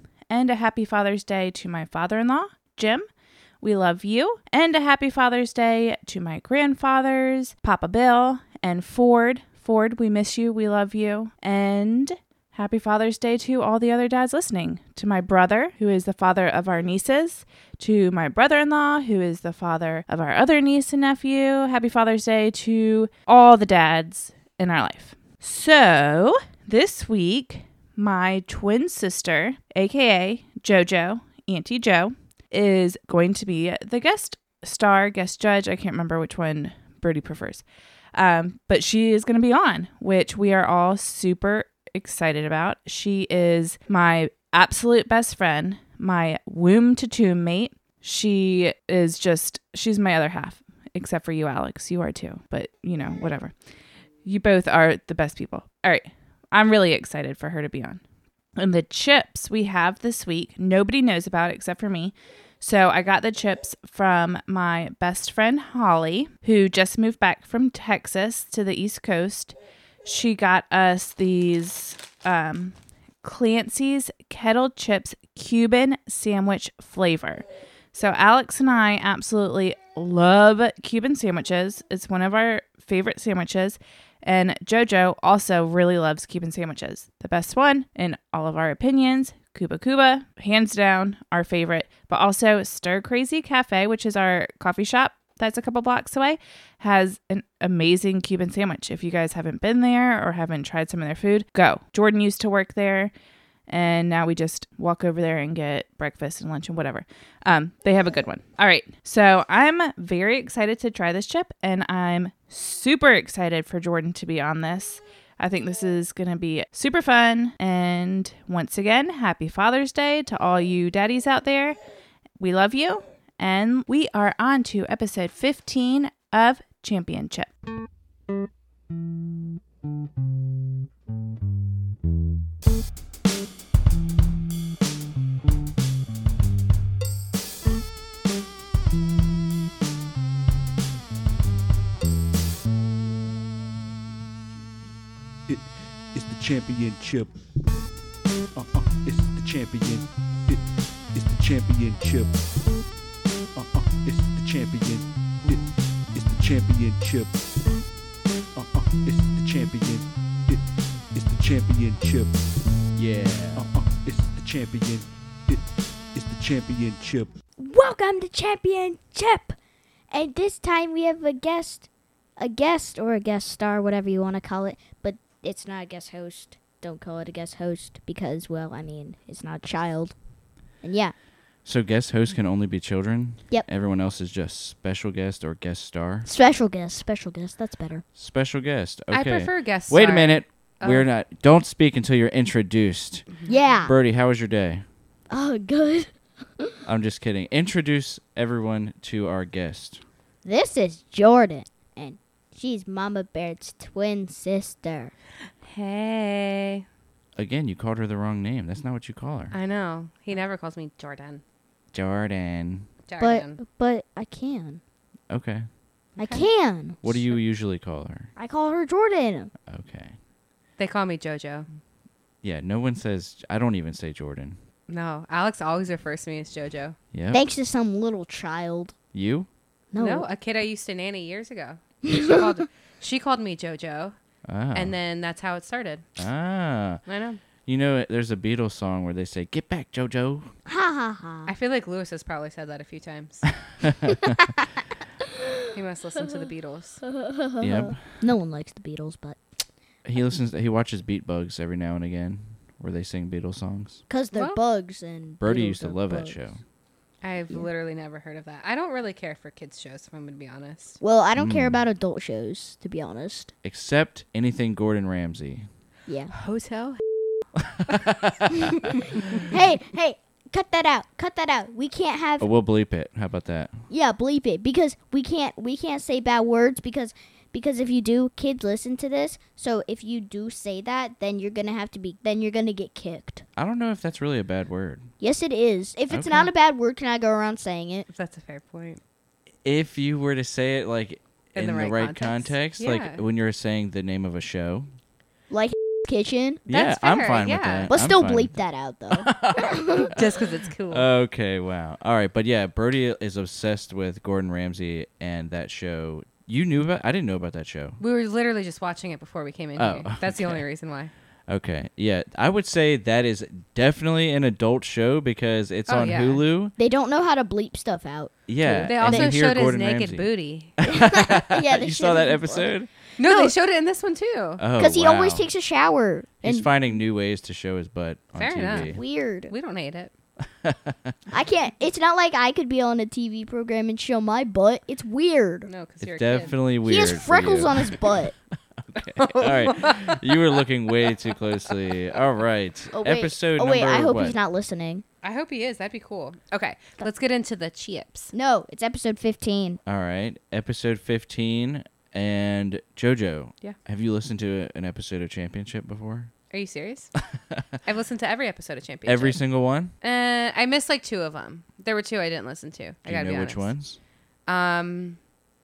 And a happy Father's Day to my father in law, Jim. We love you. And a happy Father's Day to my grandfathers, Papa Bill, and Ford. Ford, we miss you. We love you. And happy Father's Day to all the other dads listening. To my brother, who is the father of our nieces. To my brother in law, who is the father of our other niece and nephew. Happy Father's Day to all the dads in our life. So, this week, my twin sister, aka JoJo, Auntie Jo, is going to be the guest star, guest judge. I can't remember which one Birdie prefers. Um, but she is going to be on, which we are all super excited about. She is my absolute best friend, my womb to tomb mate. She is just, she's my other half, except for you, Alex. You are too, but you know, whatever. You both are the best people. All right. I'm really excited for her to be on. And the chips we have this week, nobody knows about except for me. So I got the chips from my best friend Holly, who just moved back from Texas to the East Coast. She got us these um, Clancy's Kettle Chips Cuban Sandwich Flavor. So Alex and I absolutely love Cuban sandwiches. It's one of our favorite sandwiches. And JoJo also really loves Cuban sandwiches. The best one, in all of our opinions, Cuba Cuba, hands down, our favorite. But also Stir Crazy Cafe, which is our coffee shop that's a couple blocks away, has an amazing Cuban sandwich. If you guys haven't been there or haven't tried some of their food, go. Jordan used to work there and now we just walk over there and get breakfast and lunch and whatever. Um, they have a good one. All right, so I'm very excited to try this chip, and I'm super excited for Jordan to be on this. I think this is going to be super fun. And once again, happy Father's Day to all you daddies out there. We love you. And we are on to episode 15 of Championship. It is the championship. Uh, uh, it's the champion. It is the championship. Uh, uh, it's the champion. It is the championship. Uh, uh, it's the champion. It is the championship. Yeah. Oh. Uh, uh, it's the champion. It is the championship. Welcome to Championship. And this time we have a guest, a guest or a guest star, whatever you want to call it, but it's not a guest host. Don't call it a guest host because, well, I mean, it's not a child. And yeah, So guest hosts can only be children. Yep. Everyone else is just special guest or guest star. special guest, special guest, that's better. Special guest. Okay. I prefer guests. Wait a minute. We're not. Don't speak until you're introduced. Yeah. Birdie, how was your day? Oh, good. I'm just kidding. Introduce everyone to our guest. This is Jordan, and she's Mama Bear's twin sister. Hey. Again, you called her the wrong name. That's not what you call her. I know. He never calls me Jordan. Jordan. Jordan. But but I can. Okay. I can. What do you usually call her? I call her Jordan. Okay. they call me JoJo. Yeah. No one says. I don't even say Jordan. No, Alex always refers to me as JoJo. Yeah. Thanks to some little child. you. No. No, a kid I used to nanny years ago. She called, she called me JoJo, Oh. and then that's how it started. ah. I know. You know, there's a Beatles song where they say, "Get back, JoJo." Ha ha ha. I feel like Lewis has probably said that a few times. he must listen to the Beatles. yep. No one likes the Beatles, but He listens. He watches Beat Bugs every now and again, where they sing Beatles songs. because they're Well- bugs and Birdie Beatles used to are love that bugs. show. I've literally never heard of that. I don't really care for kids' shows, if I'm going to be honest. Well, I don't care Hmm. about adult shows, to be honest. Except anything Gordon Ramsay. Yeah. Hotel? hey, hey, cut that out. Cut that out. We can't have Oh, we'll bleep it. How about that? yeah, bleep it because we can't we can't say bad words because because if you do, kids listen to this. So if you do say that, then you're going to have to be then you're going to get kicked. I don't know if that's really a bad word. Yes, it is. If it's Okay. not a bad word, can I go around saying it? If that's a fair point. If you were to say it like in, the, right, context, like Yeah. when you're saying the name of a show, Like kitchen. yeah, That's I'm fair, fine with yeah. that. But I'm still fine with bleep that out though. Just because it's cool. Okay, wow. All right, but yeah, Brody is obsessed with Gordon Ramsay and that show. You knew about? I didn't know about that show. we were literally just watching it before we came in Oh, here. That's the okay. only reason why. Okay, yeah, I would say that is definitely an adult show because it's Oh, on yeah. Hulu. they don't know how to bleep stuff out. Yeah, They and also you hear showed his Gordon naked Ramsay. booty. yeah, they you should saw that have- episode? No, No. they showed it in this one too. Oh, Because he always wow. takes a shower. He's and finding new ways to show his butt on Fair TV. enough. weird. We don't hate it. I can't. It's not like I could be on a TV program and show my butt. It's weird. No, because It's you're a kid. definitely weird. he has for freckles you. on his butt. All right, you were looking way too closely. All right, Oh wait. episode oh wait. number I hope what? he's not listening. I hope he is. That'd be cool. Okay, let's get into the chips. No, it's episode fifteen. All right, episode 15 and JoJo. Yeah. Have you listened to a- an episode of Championship before? Are you serious? I've listened to every episode of Championship. Every single one? Uh, I missed like two of them. There were two I didn't listen to. I Do you gotta know be which honest. ones? Um,